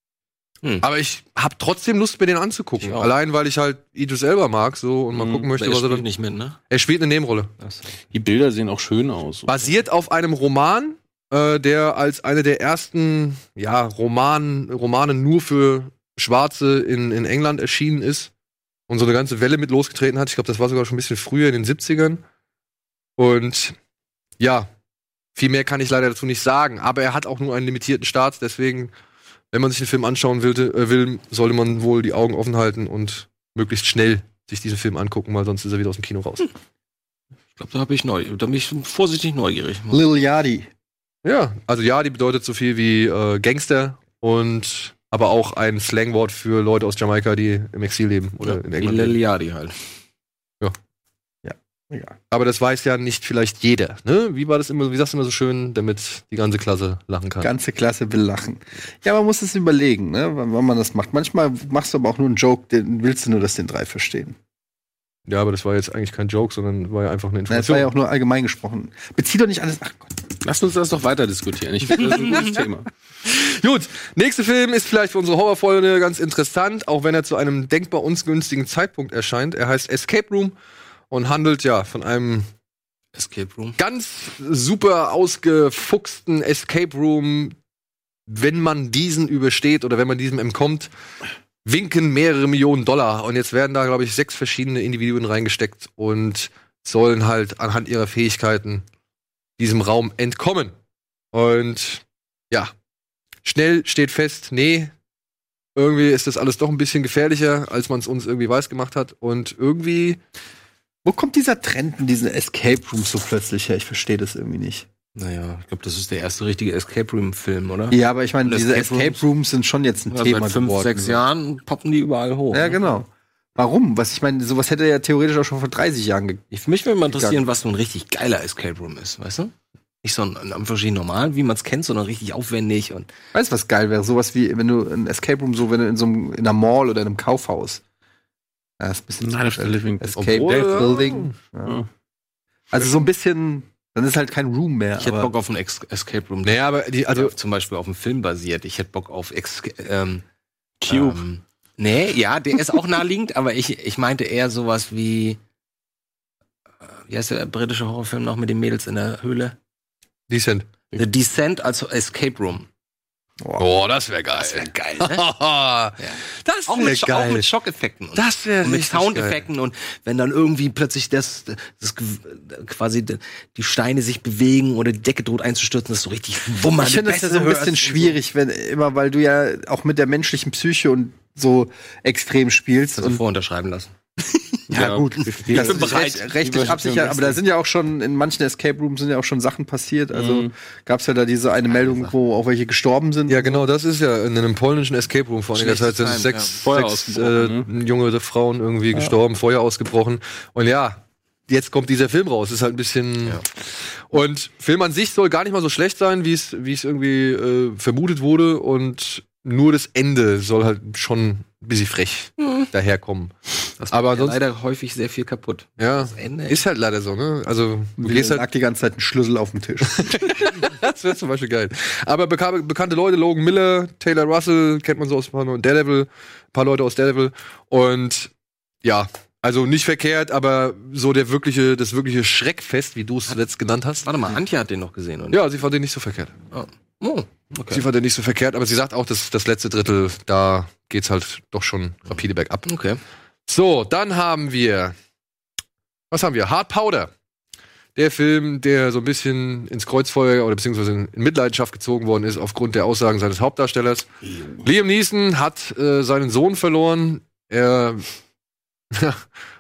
Hm. Aber ich habe trotzdem Lust, mir den anzugucken. Ich auch. Hm. Allein, weil ich halt Idris Elba mag, so, und mal gucken möchte, er was er spielt dann. nicht mit, ne? Er spielt eine Nebenrolle. Die Bilder sehen auch schön aus. Basiert auf einem Roman, äh, der als eine der ersten ja, Roman, Romane nur für Schwarze in, in England erschienen ist und so eine ganze Welle mit losgetreten hat. Ich glaube, das war sogar schon ein bisschen früher in den 70ern. Und ja, viel mehr kann ich leider dazu nicht sagen. Aber er hat auch nur einen limitierten Start. Deswegen, wenn man sich den Film anschauen will, äh, will sollte man wohl die Augen offen halten und möglichst schnell sich diesen Film angucken, weil sonst ist er wieder aus dem Kino raus. Ich glaube, da habe ich neu. Da bin ich vorsichtig neugierig. Lil Yachty. Ja, also ja, die bedeutet so viel wie äh, Gangster und aber auch ein Slangwort für Leute aus Jamaika, die im Exil leben oder in England. Leben. Liliadi halt. Ja. Aber das weiß ja nicht vielleicht jeder. Ne? Wie war das immer? Wie sagst du immer so schön, damit die ganze Klasse lachen kann? Ganze Klasse will lachen. Ja, man muss es überlegen, ne, wann wann man das macht. Manchmal machst du aber auch nur einen Joke, den willst du nur, dass den drei verstehen. ja, aber das war jetzt eigentlich kein Joke, sondern war ja einfach eine Na, Ne, das war Information. ja auch nur allgemein gesprochen. Bezieh doch nicht alles. Ach Gott. Lass uns das doch weiter diskutieren. Ich finde das ist ein gutes Thema. Gut, nächster Film ist vielleicht für unsere Horrorfreunde ganz interessant, auch wenn er zu einem denkbar ungünstigen Zeitpunkt erscheint. Er heißt Escape Room und handelt ja von einem Escape Room. ganz super ausgefuchsten Escape Room, wenn man diesen übersteht oder wenn man diesem entkommt, winken mehrere Millionen Dollar. Und jetzt werden da, glaube ich, sechs verschiedene Individuen reingesteckt und sollen halt anhand ihrer Fähigkeiten diesem Raum entkommen. Und ja, schnell steht fest, nee, irgendwie ist das alles doch ein bisschen gefährlicher, als man es uns irgendwie weiß gemacht hat. Und irgendwie Wo kommt dieser Trend in diesen Escape Rooms so plötzlich her? Ich verstehe das irgendwie nicht. Naja, ich glaube, das ist der erste richtige Escape Room-Film, oder? Ja, aber ich meine, Und diese Escape Rooms? Escape Rooms sind schon jetzt ein Ja, Thema seit fünf, geworden. sechs so. Jahren poppen die überall hoch. ne? Ja, genau. Warum? Was ich meine, sowas hätte ja theoretisch auch schon vor 30 Jahren ge Ich, mich würde mal interessieren, was so ein richtig geiler Escape Room ist, weißt du? Nicht so ein, ein, ein verschieden normal, wie man es kennt, sondern richtig aufwendig und Weißt du, was geil wäre? Sowas wie, wenn du ein Escape Room, so wenn du in so einem, in einer Mall oder in einem Kaufhaus. Ja, ist ein bisschen Night of the Living Dead. Escape Obwohl, Dead ja. Building. Ja. Also so ein bisschen, dann ist halt kein Room mehr. Ich hätte aber- Bock auf einen Ex Escape Room. Naja, aber die- also- also zum Beispiel auf einen Film basiert. Ich hätte Bock auf Ex ähm, Cube. Ähm, nee, ja, der ist auch naheliegend, aber ich, ich meinte eher sowas wie äh, wie heißt der britische Horrorfilm noch mit den Mädels in der Höhle? decent. The Descent als Escape Room. Oh, das wäre geil. Das wäre geil, ne? Haha. Ja. Das Auch mit, wäre Scho- auch geil. mit Schockeffekten. Und Das wäre Und mit richtig Soundeffekten und wenn dann irgendwie plötzlich das, das Gew- quasi de- die Steine sich bewegen oder die Decke droht einzustürzen, das ist so richtig wummern. Ich finde das ja so ein bisschen schwierig, wenn immer, weil du ja auch mit der menschlichen Psyche und so extrem spielst. Also Und, vorunterschreiben lassen. ja. das bin ist bereit. recht, Ich rechtlich bin absichern, aber da sind ja auch schon, in manchen Escape Rooms sind ja auch schon Sachen passiert. Also gab's ja da diese eine Meldung, wo auch welche gestorben sind. Ja, genau, das ist ja in einem polnischen Escape Room vor einiger Schlechtes Zeit sind Time, sechs, ja. Feuer sechs äh, ne? ausgebrochen, junge Frauen irgendwie gestorben, Feuer ausgebrochen. Und ja, jetzt kommt dieser Film raus. Ist halt ein bisschen. Und Film an sich soll gar nicht mal so schlecht sein, wie es wie es irgendwie äh, vermutet wurde. Und nur das Ende soll halt schon ein bisschen frech daherkommen. Hm. Das Aber macht ja sonst- leider häufig sehr viel kaputt. Ja. Das Ende Ist halt leider so, ne? Also, du Mir gehst halt lag die ganze Zeit ein Schlüssel auf dem Tisch. Das wäre zum Beispiel geil. Aber beka bekannte Leute, Logan Miller, Taylor Russell, kennt man so aus ein paar und Daredevil, ein paar Leute aus Daredevil. Und ja, also nicht verkehrt, aber so der wirkliche, das wirkliche Schreckfest, wie du es zuletzt genannt hast. Warte mal, Antje hat den noch gesehen, oder? Ja, sie fand den nicht so verkehrt. Oh, okay. Sie fand den nicht so verkehrt, aber sie sagt auch, dass das letzte Drittel, da geht's halt doch schon rapide bergab. Okay. So, dann haben wir. Was haben wir? Hard Powder. Der Film, der so ein bisschen ins Kreuzfeuer oder beziehungsweise in in Mitleidenschaft gezogen worden ist, aufgrund der Aussagen seines Hauptdarstellers. Liam Neeson hat äh, seinen Sohn verloren. Er